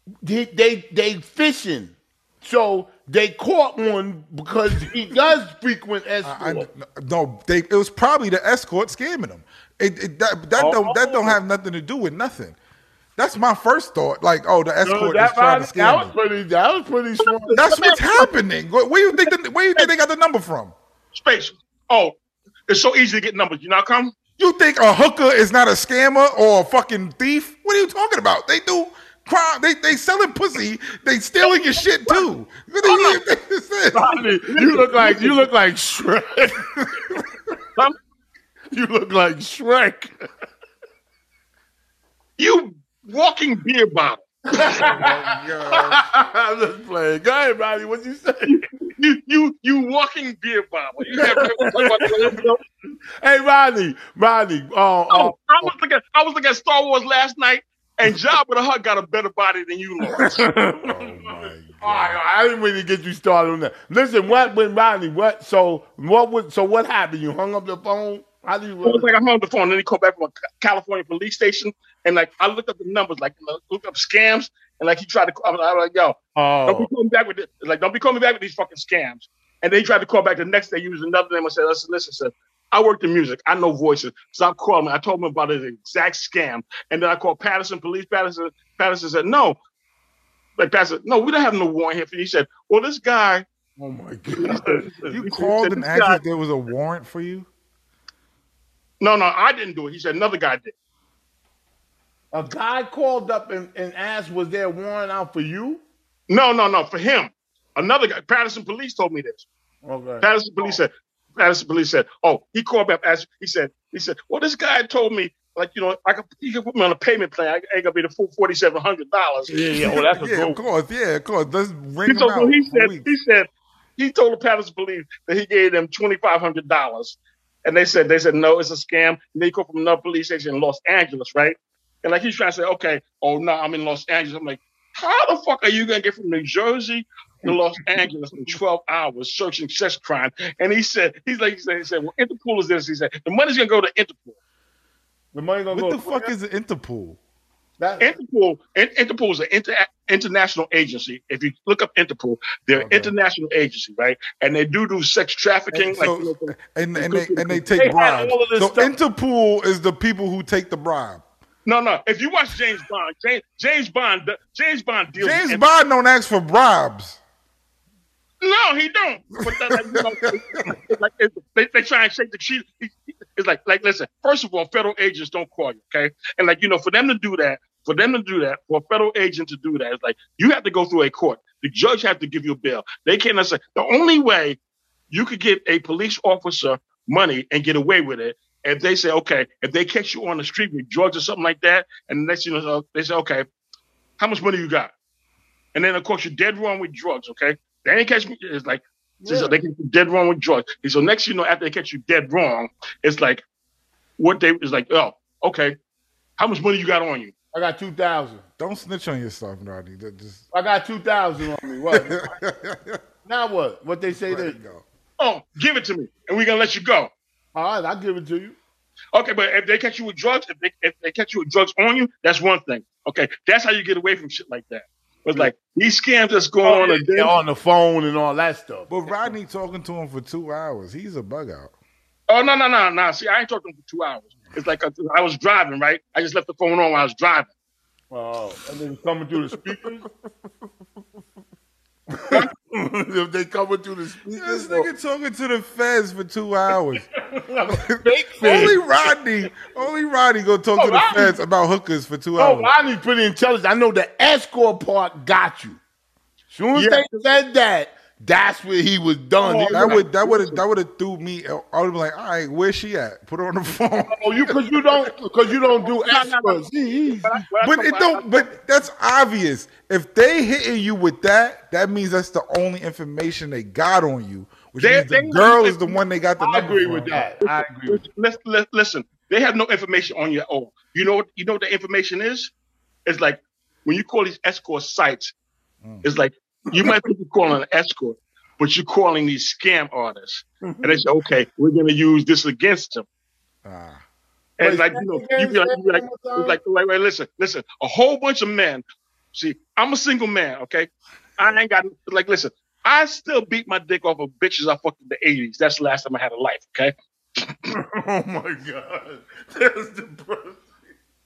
They, they they fishing, so they caught one because he does frequent escort. I, no, they, it was probably the escort scamming them. It, it, that that Oh, don't that don't have nothing to do with nothing. That's my first thought. Like, oh, the So escort is that, trying to was, scam that was me. pretty. That was pretty smart. That's what's happening. Where where you think the, where you think they got the number from? space. Oh, it's so easy to get numbers. You not come? You think a hooker is not a scammer or a fucking thief? What are you talking about? They do crime. They they selling pussy. They stealing your shit too. What do you think this is? Rodney, you look like you look like Shrek. Come? You look like Shrek. You walking beer bottle. I'm just playing. Go ahead, Rodney. What you say? You you you walking beer bottle. You have Hey, Rodney, Rodney. Oh, Oh, oh, I was looking. I was looking at Star Wars last night, and Job with a Hutt got a better body than you, Lawrence. All right, I didn't really get you started on that. Listen, what when Rodney? What? So what? Would, so what happened? You hung up the phone. How do it was you? like I hung up the phone, and then he called back from a Ca- California police station, and like I looked up the numbers, like you know, looked up scams, and like he tried to. call I was like, yo, don't Oh, be coming back with this. Like, don't be coming back with these fucking scams. And they tried to call back the next day, used another name. I said, listen, listen, sir. I worked in music. I know voices. So I called him. I told him about his exact scam. And then I called Patterson, police Patterson. Patterson said, no. Like Patterson, no, we don't have no warrant here for you. He said, well, this guy. Oh my he god. said, You called and "This asked guy- if there was a warrant for you. No, no, I didn't do it. He said, another guy did. A guy called up and, and asked, "Was there a warrant out for you?" No, no, no, for him. Another guy, Patterson police told me this. Okay. Patterson police said, Patterson police said, oh, he called me up. Asked, he said, he said, well, this guy told me, like, you know, I could, he could put me on a payment plan. I ain't gonna be the full forty seven hundred dollars. Yeah, yeah, well, Oh, that's a yeah, good of course. Yeah, of course. Let's ring He him told, out. he for said, weeks. he said, he told the Patterson police that he gave them twenty five hundred dollars, and they said, they said, no, it's a scam. And they called from another police station in Los Angeles, right? And like he's trying to say, okay, oh no, I'm in Los Angeles. I'm like, how the fuck are you gonna get from New Jersey to Los Angeles in twelve hours searching sex crime? And he said, he's like, he said, he said, well, Interpol is this. He said, the money's gonna go to Interpol. The money gonna What go. the fuck is an Interpol? that? Interpol, in, Interpol is an inter, international agency. If you look up Interpol, they're an Okay. international agency, right? And they do do sex trafficking. And, like, so- you know, and, and It's they good and they to- take They had bribes. all of this So stuff. Interpol is the people who take the bribe. no, no. If you watch James Bond, James, James Bond, James Bond deals. James with Bond don't ask for bribes. No, he don't. But that, like, you know, it's like it's, they, they try and shake the tree. It's like, like, listen. First of all, federal agents don't call you, okay? And like, you know, for them to do that, for them to do that, for a federal agent to do that, it's like you have to go through a court. The judge has to give you a bail. They cannot say the only way you could get a police officer money and get away with it. If they say, okay, if they catch you on the street with drugs or something like that, and the next thing you know, they say, okay, how much money you got? And then of course you're dead wrong with drugs, okay? They ain't catch me. It's like so they catch you dead wrong with drugs. And so next you know, after they catch you dead wrong, it's like what they is like, oh, okay, how much money you got on you? I got two thousand. Don't snitch on yourself, Rodney. That just I got two thousand on me. What? now what? What they say? there you That, go. Oh, give it to me, and we're gonna let you go. all right, I'll give it to you. Okay, but if they catch you with drugs, if they if they catch you with drugs on you, that's one thing. Okay, that's how you get away from shit like that. But like these scams that's Oh, going on, yeah, today- on the phone and all that stuff. But Rodney talking to him for two hours. He's a bug out. Oh no no no no! See, I ain't talking for two hours. It's like uh, I was driving, right? I just left the phone on while I was driving. Oh, and then coming through the speakers. if they coming through the This speakers, nigga talking to the feds for two hours. fake only feds. Rodney, only Rodney go Oh, talk to the Rodney- feds about hookers for two Oh, hours. Ronnie's pretty intelligent. I know the escort part got you. Soon as Yeah. they said that, that's where he was done. He was Oh, that like, would that would that would have threw me. I would have been like, all right, where's she at? Put her on the phone. oh, you because you don't because you don't do no, no. escorts. He- he- But, I, but, I But come it by- don't. But that's obvious. If they hitting you with that, that means that's the only information they got on you. Which They- means the they- girl is the one they got the I number agree from. with that. I agree with you. Let's- let- listen, they have no information on you at all. You know what? You know what the information is? It's like when you call these escort sites. Mm. It's like you might think you're calling an escort, but you're calling these scam artists, Mm-hmm. and they say, "Okay, we're gonna use this against them." Ah. And Wait, like say you know, that you be like, again, you be say like, that it's one more like, wait, wait, listen, listen. A whole bunch of men. See, I'm a single man, okay. I ain't got like, listen. I still beat my dick off of bitches I fucked in the '80s. That's the last time I had a life, okay. Oh my god, that's the